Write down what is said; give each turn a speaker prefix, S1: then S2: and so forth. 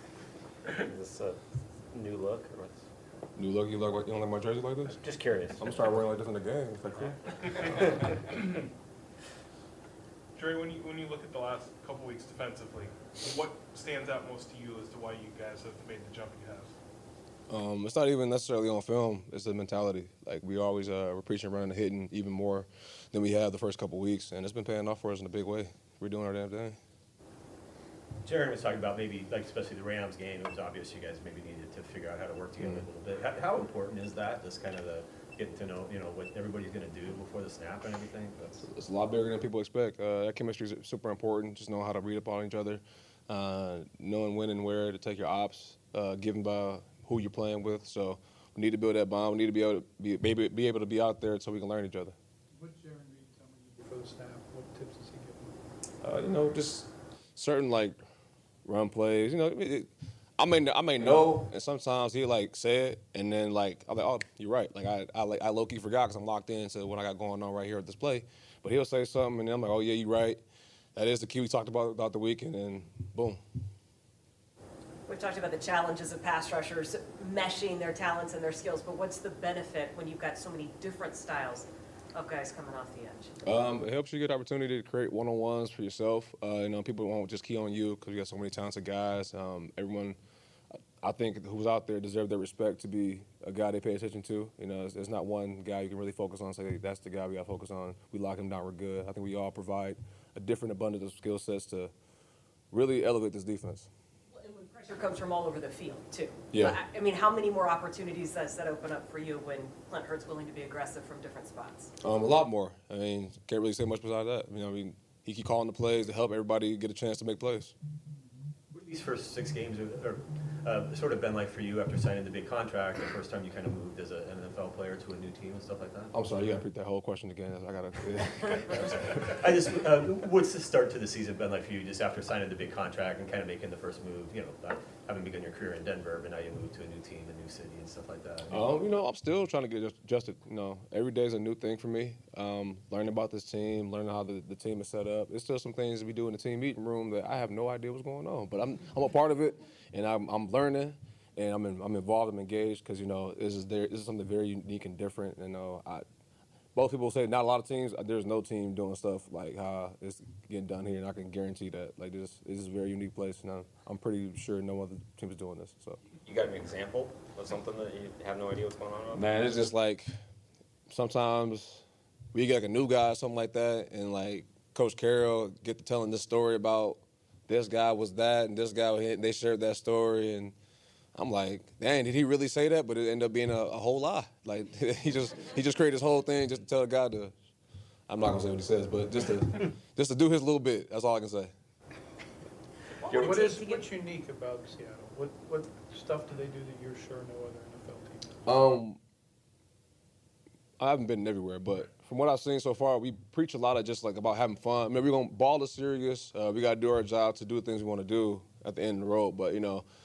S1: Is this a new look or what's?
S2: New look, you look like you don't like my jersey like this?
S1: Just curious.
S2: I'm gonna start wearing like this in the game. It's like cool.
S3: Jerry, when you, when you look at the last couple weeks defensively, what stands out most to you as to why you guys have made the jump you have?
S2: Um, it's not even necessarily on film. It's the mentality. Like we always uh, we're preaching running and hitting even more than we have the first couple weeks, and it's been paying off for us in a big way. We're doing our damn thing.
S4: Jarran was talking about maybe, like especially the Rams game, it was obvious you guys maybe needed to figure out how to work together a little bit. How, how important is that, just kind of the, getting to know, you know, what everybody's gonna do before the snap and everything? That's-
S2: It's a lot bigger than people expect. Uh, that chemistry is super important. Just knowing how to read up on each other, uh, knowing when and where to take your ops, uh, given by who you're playing with. So we need to build that bond. We need to be able to be, be, be able to be out there so we can learn each other.
S5: What Jarran Reed telling you before the snap? What tips is he giving? you?
S2: Uh, you know, just certain like run plays. You know, it, it- I may I may know, and sometimes he like say it, and then like I'm like, oh, you're right. Like I I like I low key forgot because I'm locked into what I got going on right here at this play. But he'll say something, and then I'm like, oh yeah, you're right. That is the key we talked about about the weekend, and boom.
S6: We've talked about the challenges of pass rushers meshing their talents and their skills, but what's the benefit when you've got so many different styles of guys coming off the edge?
S2: Um, it helps you get opportunity to create one-on-ones for yourself. Uh, you know, people won't just key on you because you got so many talented guys. Um, everyone, I think, who's out there deserve their respect to be a guy they pay attention to. You know, there's not one guy you can really focus on. Say that's the guy we got to focus on. We lock him down, we're good. I think we all provide a different abundance of skill sets to really elevate this defense.
S6: And when pressure comes from all over the field, too.
S2: Yeah.
S6: I I mean, how many more opportunities does that open up for you when Clint Hurtt's willing to be aggressive from different spots?
S2: Um, a lot more. I mean, can't really say much besides that. You know, I mean, he keep calling the plays to help everybody get a chance to make plays.
S4: These first six games are, are uh, sort of been like for you after signing the big contract, the first time you kind of moved as a- an NFL player to a new team and stuff like that?
S2: I'm sorry, you got to repeat that whole question again. I got to.
S4: I just, uh, what's the start to the season been like for you, just after signing the big contract and kind of making the first move, you know, uh, having begun your career in Denver, but now you moved to a new team, a new city and stuff like that?
S2: Um, you know, I'm still trying to get adjust- adjusted. You know, every day is a new thing for me. Um, learning about this team, learning how the, the team is set up. There's still some things we do in the team meeting room that I have no idea what's going on. But I'm I'm a part of it, and I'm I'm learning, and I'm in, I'm involved. I'm engaged because you know this is there. This is something very unique and different. You know, I. Both people say not a lot of teams. uh, There's no team doing stuff like how it's getting done here, and I can guarantee that. Like this, this is a very unique place, and I'm, I'm pretty sure no other team is doing this. So.
S1: You got an example of something that you have no idea what's going on?
S2: Man, it's just like sometimes we get like a new guy or something like that, and like Coach Carroll get to telling this story about this guy was that and this guy was hit, and they shared that story, and I'm like, dang, did he really say that? But it ended up being a, a whole lie. Like he just he just created this whole thing just to tell a guy to. I'm not gonna say what he says, but just to just to do his little bit. That's all I can say.
S6: What would it
S5: What
S6: take
S5: is,
S6: to get-
S5: what's unique about Seattle? What, what stuff do they do that you're sure no other NFL team does?
S2: Um, I haven't been everywhere, but from what I've seen so far, we preach a lot of just like about having fun. I mean, we're gonna ball is serious. Uh, we gotta do our job to do the things we want to do at the end of the road. But you know,